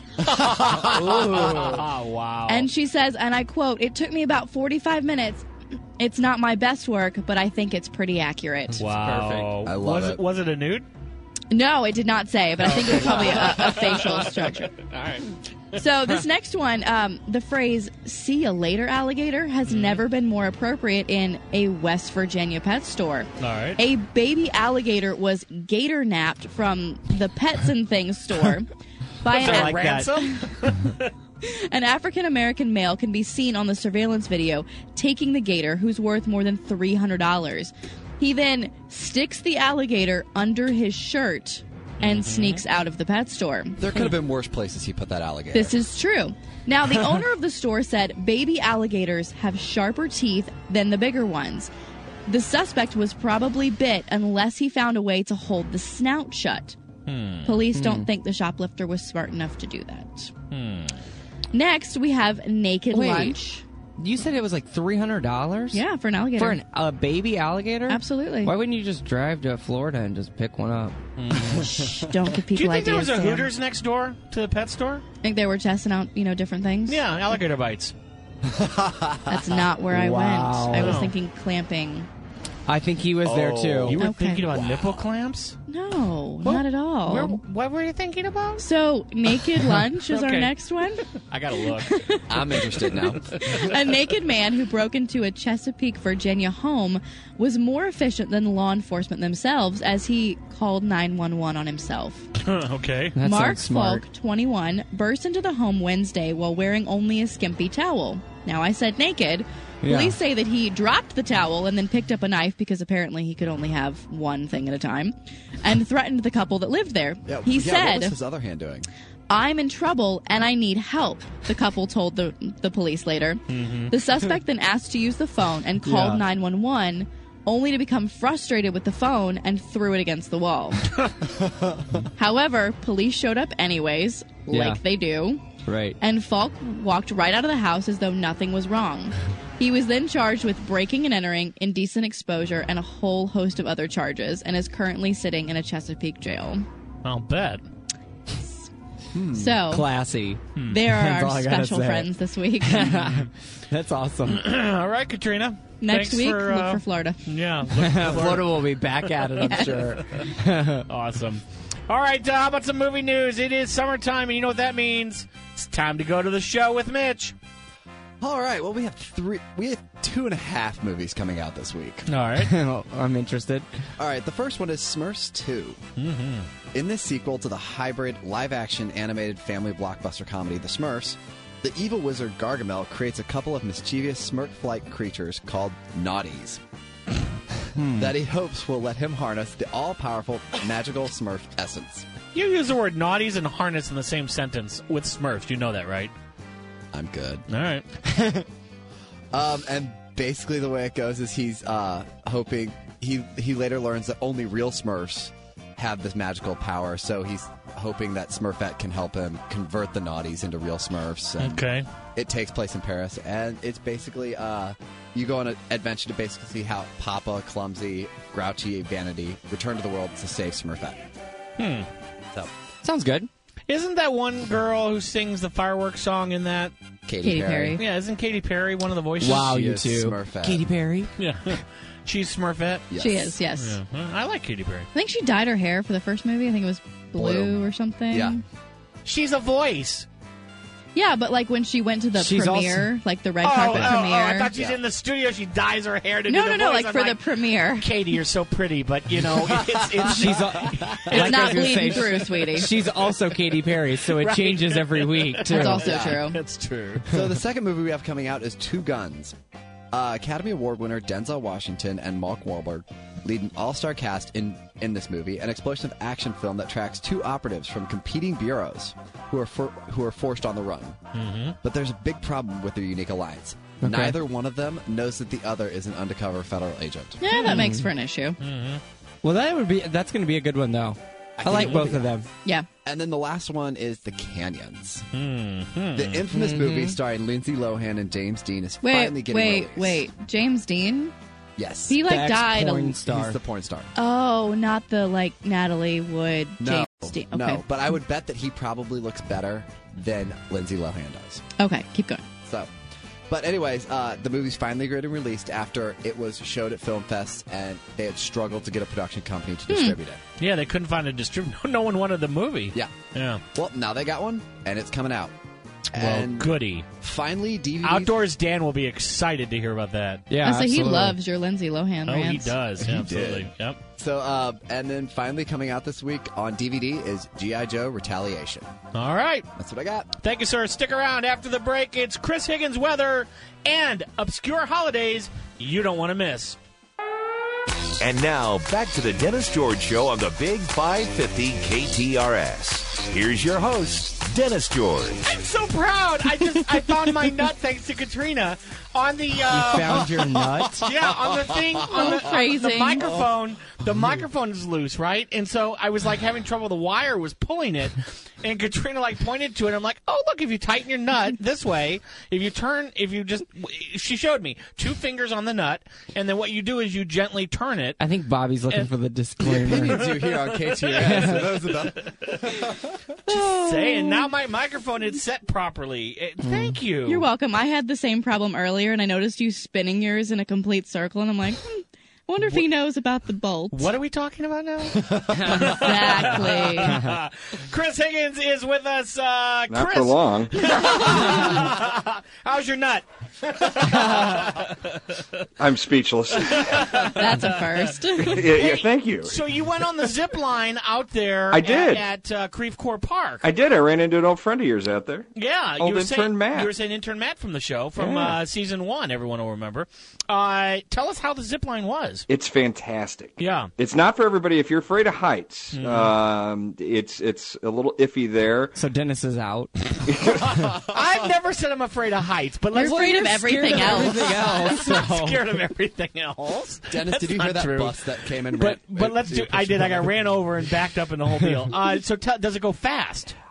oh, Mm-hmm. wow. And she says, and I quote, it took me about 45 minutes. It's not my best work, but I think it's pretty accurate. wow. perfect. I love was it. Was it a nude? No, it did not say, but I think it was probably a, a facial structure. All right. So this next one, um, the phrase "see you later, alligator" has Mm-hmm. never been more appropriate in a West Virginia pet store. All right. A baby alligator was gator napped from the Pets and Things store by an, I like Ransom? an African American male can be seen on the surveillance video taking the gator, who's worth more than three hundred dollars. He then sticks the alligator under his shirt and sneaks out of the pet store. Mm-hmm. There could have been worse places he put that alligator. This is true. Now, the owner of the store said baby alligators have sharper teeth than the bigger ones. The suspect was probably bit unless he found a way to hold the snout shut. Hmm. Police don't think the shoplifter was smart enough to do that. Next, we have naked Hmm. Wait. lunch. You said it was like three hundred dollars. Yeah, for an alligator. For an, a baby alligator? Absolutely. Why wouldn't you just drive to Florida and just pick one up? Mm. Shh, don't give people Do you think there ideas. was a Sam. Hooters next door to the pet store? I think they were testing out, you know, different things. Yeah, alligator bites. That's not where I Wow. went. I was No. thinking clamping. I think he was there too. Oh. You were Okay. thinking about nipple clamps? No, not at all. Where- what were you thinking about? So, naked lunch is our Okay. next one. I gotta look. I'm interested now. a naked man who broke into a Chesapeake, Virginia home was more efficient than law enforcement themselves as he called 911 on himself. okay. that Mark sounds smart. Falk, 21, burst into the home Wednesday while wearing only a skimpy towel. Now, I said naked. Yeah. Police say that he dropped the towel and then picked up a knife because apparently he could only have one thing at a time and threatened the couple that lived there. Yeah, he yeah, said, what was his other hand doing? I'm in trouble and I need help, the couple told the, the police later. Mm-hmm. The suspect then asked to use the phone and called Yeah. 911, only to become frustrated with the phone and threw it against the wall. However, police showed up anyways, Yeah. like they do, Right. and Falk walked right out of the house as though nothing was wrong. He was then charged with breaking and entering, indecent exposure, and a whole host of other charges, and is currently sitting in a Chesapeake jail. I'll bet. So, Hmm. Classy. Hmm. There That's are all our I gotta special say. friends this week. That's awesome. All right, Katrina. Next Thanks week, for, look uh, for Florida. Yeah. look for- Florida will be back at it, I'm sure. Awesome. All right, uh, how about some movie news? It is summertime, and you know what that means. It's time to go to the show with Mitch. All right. Well, we have three. We have two and a half movies coming out this week. All right. Well, I'm interested. All right. The first one is Smurfs 2 Mm-hmm. In this sequel to the hybrid live-action animated family blockbuster comedy The Smurfs, the evil wizard Gargamel creates a couple of mischievous Smurf-like creatures called Naughties. That he hopes will let him harness the all powerful magical Smurf essence. You use the word naughties and harness in the same sentence with Smurfs. You know that, right? I'm good. All right. Um, and basically, the way it goes is he's uh, hoping he he later learns that only real Smurfs have this magical power. So he's hoping that Smurfette can help him convert the Naughties into real Smurfs. And Okay. It takes place in Paris, and it's basically uh, you go on an adventure to basically see how Papa, clumsy, grouchy, vanity return to the world to save Smurfette. Hmm. So Sounds good. Isn't that one girl who sings the fireworks song in that? Katy, Katy Perry. Yeah, isn't Katy Perry one of the voices? Wow, She you is two. Smurfette. Katy Perry. Yeah. She's Smurfette. Yes. She is, yes. Yeah. I like Katy Perry. I think she dyed her hair for the first movie. I think it was blue, Blue. or something. Yeah. She's a voice. Yeah, but like when she went to the She's premiere, like the red Oh, oh, oh, carpet premiere. I thought she's Yeah. in the studio. She dyes her hair to no, do no, the no, voice. like I'm for the premiere. Katie, you're so pretty, but you know, it's, it's She's a, It's not I was gonna bleeding say, through, sweetie. She's also Katy Perry, so it changes every week too. That's also true. That's true. So the second movie we have coming out is Two Guns. Uh, Academy Award winner Denzel Washington and Mark Wahlberg lead an all-star cast in in this movie, an explosive action film that tracks two operatives from competing bureaus who are for, who are forced on the run. Mm-hmm. But there's a big problem with their unique alliance. Neither one of them knows that the other is an undercover federal agent. Yeah, that Mm-hmm. Mm. makes for an issue. Well, that would be. That's going to be a good one though. I, think like it will both be. of them. Yeah. And then the last one is The Canyons. Mm-hmm. The infamous movie starring Lindsay Lohan and James Dean is Mm-hmm. Wait, finally getting wait, released. wait. James Dean? Yes. He like died. a- porn star. He's the porn star. oh, not the like Natalie Wood. No, James Dean. Okay. no, but I would bet that he probably looks better than Lindsay Lohan does. Okay, keep going. So, but anyways, uh, the movie's finally getting released after it was showed at film fests, and they had struggled to get a production company Hmm. to distribute it. Yeah, they couldn't find a distributor. No one wanted the movie. Yeah. Yeah. Well, now Oh, they got one, and it's coming out. Well, And goody. finally, DVDs. Outdoors Dan will be excited to hear about that. yeah, Honestly, he absolutely. loves your Lindsay Lohan Oh, he rants. does. Yeah, absolutely. Yep. So, uh, and then finally coming out this week on DVD is G.I. Joe Retaliation. All right. That's what I got. Thank you, sir. Stick around after the break. It's Chris Higgins weather and obscure holidays you don't want to miss. And now back to the Dennis George Show on the Big 550 KTRS. Here's your host, Dennis George. I'm so proud. I just I found my nut thanks to Katrina on the uh, Found your nut. yeah on the thing on Oh, the, phrasing. the microphone. The microphone is loose, right? And so I was like having trouble. The wire was pulling it, and Katrina like pointed to it. I'm like, oh look, if you tighten your nut this way, if you turn, if you just, she showed me two fingers on the nut, and then what you do is you gently turn it. I think Bobby's looking for the disclaimer. Opinions you hear on KTRS. are those about- saying now my microphone is set properly. Eh, Thank you. Mm. You're welcome. I had the same problem earlier, and I noticed you spinning yours in a complete circle, and I'm like, hmm, I wonder if he knows about the bolt. What are we talking about now? Exactly. Chris Higgins is with us. Uh, Not Chris, for long. how's your nut? I'm speechless. yeah, That's a first. yeah, thank you. So you went on the zip line out there. I did. at, at uh, Creve Coeur Park. I did. I ran into an old friend of yours out there. yeah, you Old were intern saying Matt. you were saying intern Matt from the show from Yeah. uh, season one. Everyone will remember. Uh, tell us how the zip line was. It's fantastic. Yeah. Hmm. It's not for everybody. If you're afraid of heights, um, it's it's a little iffy there. so Dennis is out. I've never said I'm afraid of heights, but You're let's afraid of You're scared everything of else. everything else, so- I'm scared of everything else. Dennis, That's did you not hear that true. bus that came in? But but let's do. I did. I got ran over and backed up in the whole deal. Uh, so tell does it go fast?